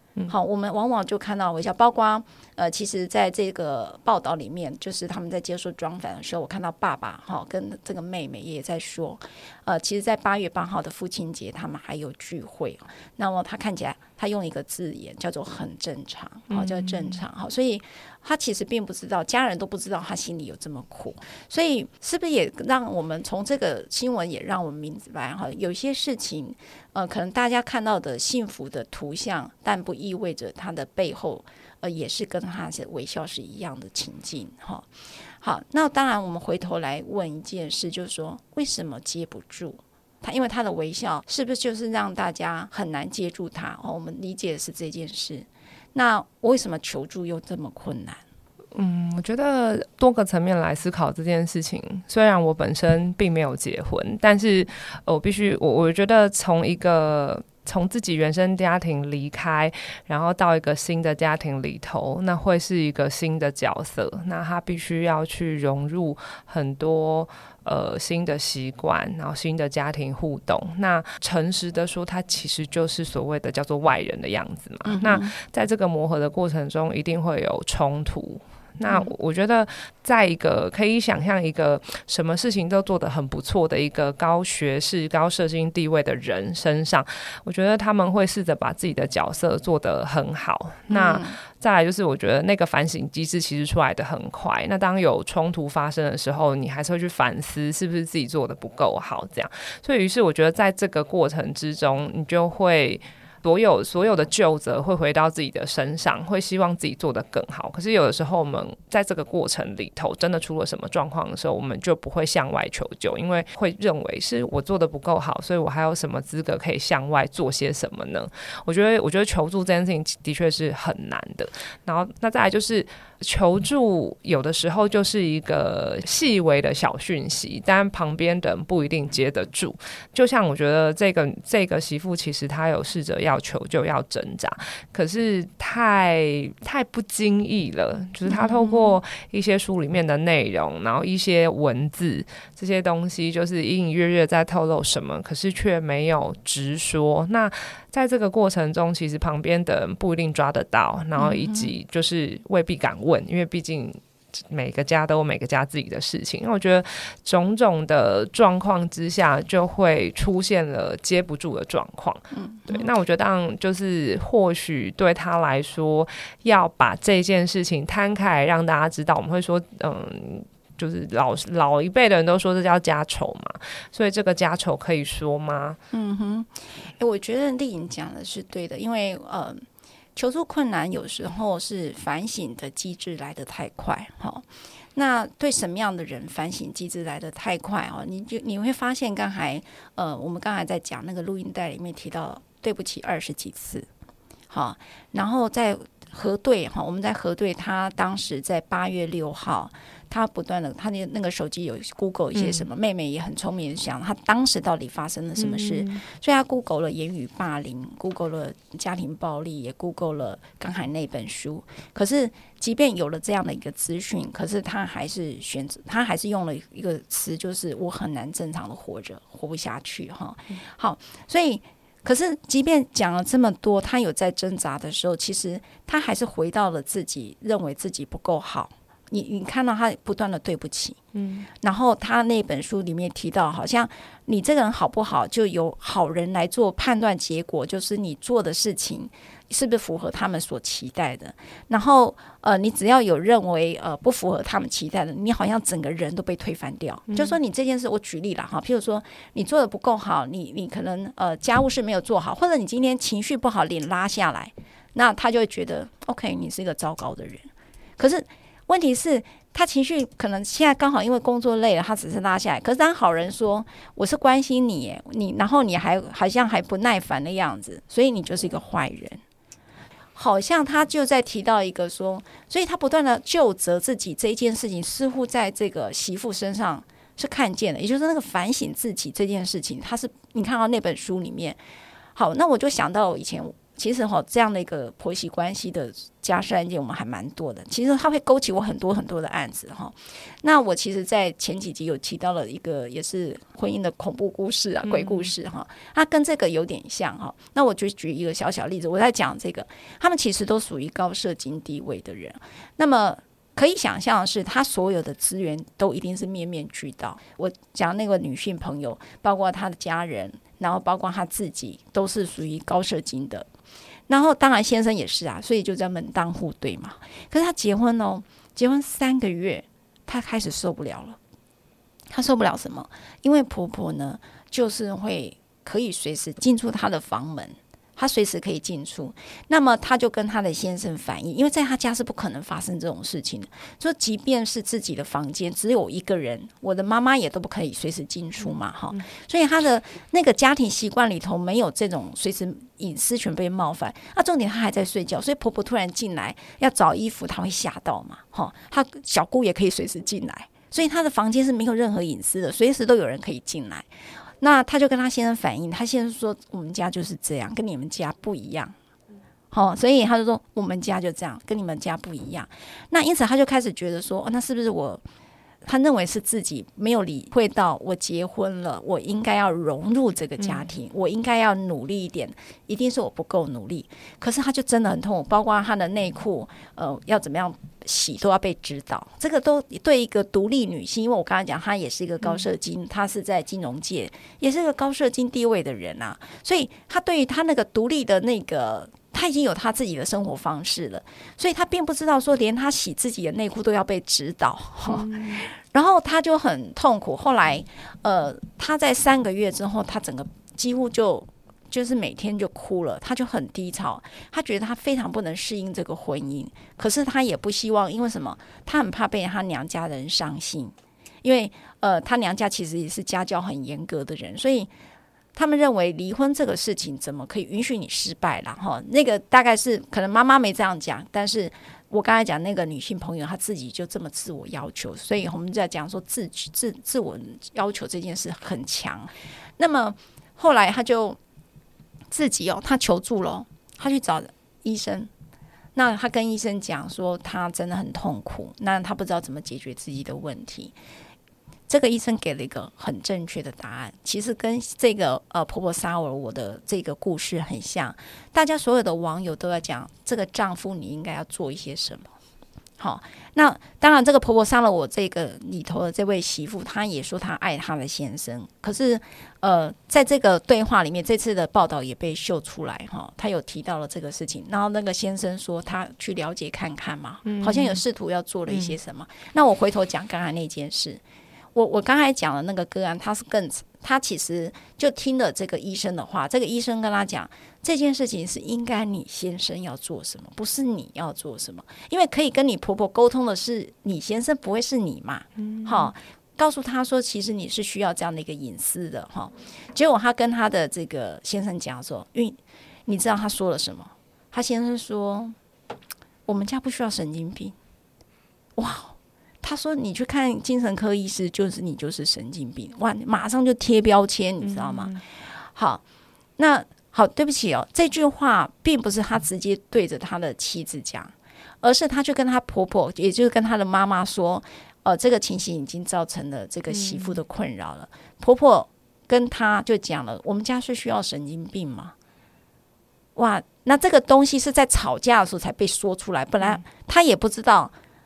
好，我们往往就看到微笑，包括呃，其实在这个报道里面，就是他们在接受专访的时候，我看到爸爸哈跟这个妹妹也在说，呃，其实，在八月八号的父亲节，他们还有聚会。那么他看起来，他用一个字眼叫做“很正常”，好，叫正常。好，所以他其实并不知道，家人都不知道他心里有这么苦。所以，是不是也让我们从这个新闻也让我们明白哈，有些事情。呃，可能大家看到的幸福的图像，但不意味着他的背后，呃，也是跟他的微笑是一样的情境哈。好，那当然，我们回头来问一件事，就是说，为什么接不住他？因为他的微笑，是不是就是让大家很难接住他？哦，我们理解的是这件事。那为什么求助又这么困难？嗯，我觉得多个层面来思考这件事情。虽然我本身并没有结婚，但是我必须，我我觉得从一个从自己原生家庭离开，然后到一个新的家庭里头，那会是一个新的角色。那他必须要去融入很多呃新的习惯，然后新的家庭互动。那诚实的说，他其实就是所谓的叫做外人的样子嘛。嗯、那在这个磨合的过程中，一定会有冲突。那我觉得，在一个可以想象一个什么事情都做得很不错的一个高学士、高社经地位的人身上，我觉得他们会试着把自己的角色做得很好。那再来就是，我觉得那个反省机制其实出来的很快。那当有冲突发生的时候，你还是会去反思是不是自己做的不够好，这样。所以，于是我觉得在这个过程之中，你就会。所有所有的旧责会回到自己的身上，会希望自己做得更好。可是有的时候，我们在这个过程里头，真的出了什么状况的时候，我们就不会向外求救，因为会认为是我做的不够好，所以我还有什么资格可以向外做些什么呢？我觉得，我觉得求助这件事情的确是很难的。然后，那再来就是。求助有的时候就是一个细微的小讯息，但旁边的人不一定接得住。就像我觉得这个这个媳妇，其实她有试着要求就、要挣扎，可是太太不经意了。就是他透过一些书里面的内容，然后一些文字这些东西，就是隐隐约约在透露什么，可是却没有直说。那在这个过程中，其实旁边的人不一定抓得到，然后以及就是未必敢问，因为毕竟每个家都有每个家自己的事情。因为我觉得种种的状况之下，就会出现了接不住的状况。嗯，对。那我觉得，当就是或许对他来说，要把这件事情摊开来让大家知道，我们会说，嗯。就是老老一辈的人都说这叫家丑嘛，所以这个家丑可以说吗？嗯哼，欸、我觉得丽颖讲的是对的，因为呃，求助困难有时候是反省的机制来得太快，哈。那对什么样的人反省机制来得太快哦？你就你会发现，刚才呃，我们刚才在讲那个录音带里面提到对不起二十几次，好，然后再核对哈，我们在核对他当时在八月六号。他不断的，他那那个手机有 Google 一些什么，嗯、妹妹也很聪明，想他当时到底发生了什么事，嗯、所以他 Google 了言语霸凌，Google 了家庭暴力，也 Google 了刚才那本书。可是，即便有了这样的一个资讯，可是他还是选择，他还是用了一个词，就是我很难正常的活着，活不下去哈。嗯、好，所以，可是即便讲了这么多，他有在挣扎的时候，其实他还是回到了自己认为自己不够好。你你看到他不断的对不起，嗯，然后他那本书里面提到，好像你这个人好不好，就由好人来做判断，结果就是你做的事情是不是符合他们所期待的。然后呃，你只要有认为呃不符合他们期待的，你好像整个人都被推翻掉。嗯、就说你这件事，我举例了哈，譬如说你做的不够好，你你可能呃家务事没有做好，或者你今天情绪不好，脸拉下来，那他就会觉得 OK，你是一个糟糕的人。可是。问题是，他情绪可能现在刚好因为工作累了，他只是拉下来。可是当好人说我是关心你，你然后你还好像还不耐烦的样子，所以你就是一个坏人。好像他就在提到一个说，所以他不断的就责自己这一件事情，似乎在这个媳妇身上是看见的，也就是那个反省自己这件事情，他是你看到那本书里面。好，那我就想到以前。其实哈，这样的一个婆媳关系的家事案件，我们还蛮多的。其实它会勾起我很多很多的案子哈。那我其实，在前几集有提到了一个，也是婚姻的恐怖故事啊，鬼故事哈。它跟这个有点像哈。那我就举一个小小例子，我在讲这个，他们其实都属于高社经地位的人。那么可以想象的是，他所有的资源都一定是面面俱到。我讲那个女性朋友，包括他的家人，然后包括他自己，都是属于高社经的。然后，当然先生也是啊，所以就在门当户对嘛。可是他结婚哦，结婚三个月，他开始受不了了。他受不了什么？因为婆婆呢，就是会可以随时进出他的房门。他随时可以进出，那么他就跟他的先生反映，因为在他家是不可能发生这种事情的。说即便是自己的房间只有一个人，我的妈妈也都不可以随时进出嘛，哈、嗯。所以他的那个家庭习惯里头没有这种随时隐私权被冒犯。那重点他还在睡觉，所以婆婆突然进来要找衣服，他会吓到嘛，哈。他小姑也可以随时进来，所以他的房间是没有任何隐私的，随时都有人可以进来。那他就跟他先生反映，他先生说我们家就是这样，跟你们家不一样。好、所以他就说我们家就这样，跟你们家不一样。那因此他就开始觉得说，那是不是我？他认为是自己没有理会到，我结婚了，我应该要融入这个家庭，嗯、我应该要努力一点，一定是我不够努力。可是他就真的很痛苦，包括他的内裤，呃，要怎么样洗都要被指导。这个都对一个独立女性，因为我刚才讲，她也是一个高社经，她、嗯、是在金融界，也是一个高社经地位的人啊。所以她对于她那个独立的那个。他已经有他自己的生活方式了，所以他并不知道说，连他洗自己的内裤都要被指导，嗯、然后他就很痛苦。后来，呃，他在三个月之后，他整个几乎就就是每天就哭了，他就很低潮，他觉得他非常不能适应这个婚姻，可是他也不希望，因为什么？他很怕被他娘家人伤心，因为呃，他娘家其实也是家教很严格的人，所以。他们认为离婚这个事情怎么可以允许你失败了？哈，那个大概是可能妈妈没这样讲，但是我刚才讲那个女性朋友她自己就这么自我要求，所以我们在讲说自自自我要求这件事很强。那么后来他就自己哦，他求助了，他去找医生。那他跟医生讲说他真的很痛苦，那他不知道怎么解决自己的问题。这个医生给了一个很正确的答案，其实跟这个呃婆婆撒尔我的这个故事很像。大家所有的网友都在讲，这个丈夫你应该要做一些什么。好，那当然这个婆婆杀了我这个里头的这位媳妇，她也说她爱她的先生。可是呃，在这个对话里面，这次的报道也被秀出来哈，她有提到了这个事情。然后那个先生说他去了解看看嘛，好像有试图要做了一些什么。嗯、那我回头讲刚才那件事。我我刚才讲的那个个案，他是更他其实就听了这个医生的话，这个医生跟他讲这件事情是应该你先生要做什么，不是你要做什么，因为可以跟你婆婆沟通的是你先生，不会是你嘛。嗯，好，告诉他说，其实你是需要这样的一个隐私的哈。结果他跟他的这个先生讲说，因为你知道他说了什么？他先生说，我们家不需要神经病。哇！他说：“你去看精神科医师，就是你就是神经病，哇！马上就贴标签，你知道吗？”嗯、好，那好，对不起哦，这句话并不是他直接对着他的妻子讲，而是他去跟他婆婆，也就是跟他的妈妈说：“呃，这个情形已经造成了这个媳妇的困扰了。嗯”婆婆跟他就讲了：“我们家是需要神经病吗？”哇！那这个东西是在吵架的时候才被说出来，本来他也不知道。